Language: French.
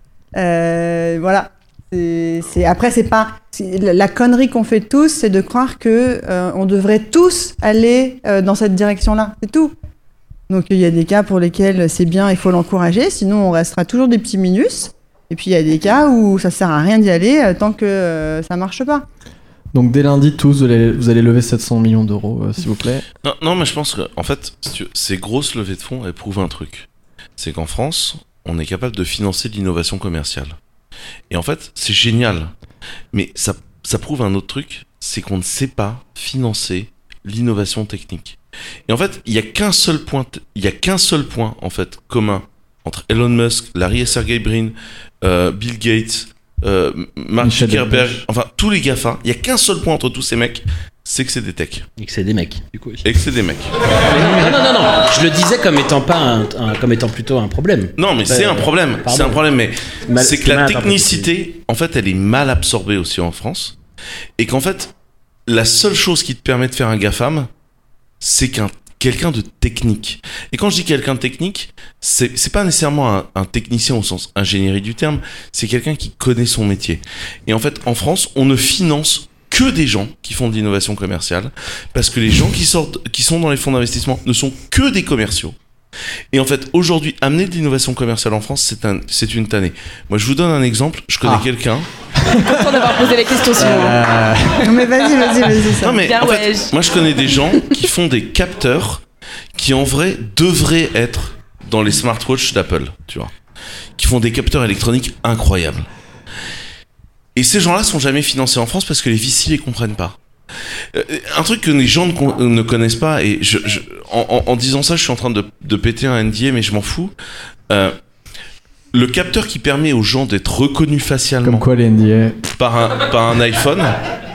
Euh, voilà. C'est c'est- après, c'est pas c'est- la, la connerie qu'on fait tous, c'est de croire que euh, on devrait tous aller euh, dans cette direction-là. C'est tout. Donc il y a des cas pour lesquels c'est bien, il faut l'encourager, sinon on restera toujours des petits minus. Et puis il y a des cas où ça sert à rien d'y aller euh, tant que euh, ça marche pas. Donc dès lundi tous, vous allez, vous allez lever 700 millions d'euros, euh, s'il vous plaît. Non, non, mais je pense que, en fait, si tu veux, ces grosses levées de fonds, elles prouvent un truc. C'est qu'en France, on est capable de financer de l'innovation commerciale. Et en fait, c'est génial. Mais ça, ça prouve un autre truc, c'est qu'on ne sait pas financer l'innovation technique. Et en fait, il n'y a qu'un seul point, il y a qu'un seul point, en fait, commun entre Elon Musk, Larry et Sergey Brin, euh, Bill Gates, euh, Mark Michel Zuckerberg, Delpech. enfin, tous les GAFA. Il n'y a qu'un seul point entre tous ces mecs, c'est que c'est des techs. Et que c'est des mecs, du coup. aussi. Et que c'est des mecs. Non, non, non, non, je le disais comme étant, pas un- un- comme étant plutôt un problème. Non, mais Bah, c'est un problème. pardon. C'est un problème, mais Mal- c'est que c'est la mal interprété. technicité, en fait, elle est mal absorbée aussi en France. Et qu'en fait, la seule chose qui te permet de faire un GAFAM, c'est qu'un quelqu'un de technique. Et quand je dis quelqu'un de technique, c'est c'est pas nécessairement un, un technicien au sens ingénierie du terme, c'est quelqu'un qui connaît son métier. Et en fait, en France, on ne finance que des gens qui font de l'innovation commerciale, parce que les gens qui sortent, qui sont dans les fonds d'investissement ne sont que des commerciaux. Et en fait, aujourd'hui, amener de l'innovation commerciale en France, c'est un, c'est une tannée. Moi, je vous donne un exemple. Je connais Ah. quelqu'un. Content d'avoir posé la question, Simon. Euh, Non mais vas-y, vas-y, vas-y. ça. Non mais Bien, en ouais. fait, moi, je connais des gens qui font des capteurs qui, en vrai, devraient être dans les smartwatches d'Apple, tu vois, qui font des capteurs électroniques incroyables. Et ces gens-là sont jamais financés en France parce que les VC les comprennent pas. Euh, un truc que les gens ne, con- euh, ne connaissent pas, et je, je- en, en- en disant ça, je suis en train de, de péter un NDA, mais je m'en fous. Euh, le capteur qui permet aux gens d'être reconnus facialement Comme quoi les NDA. par un, par un iPhone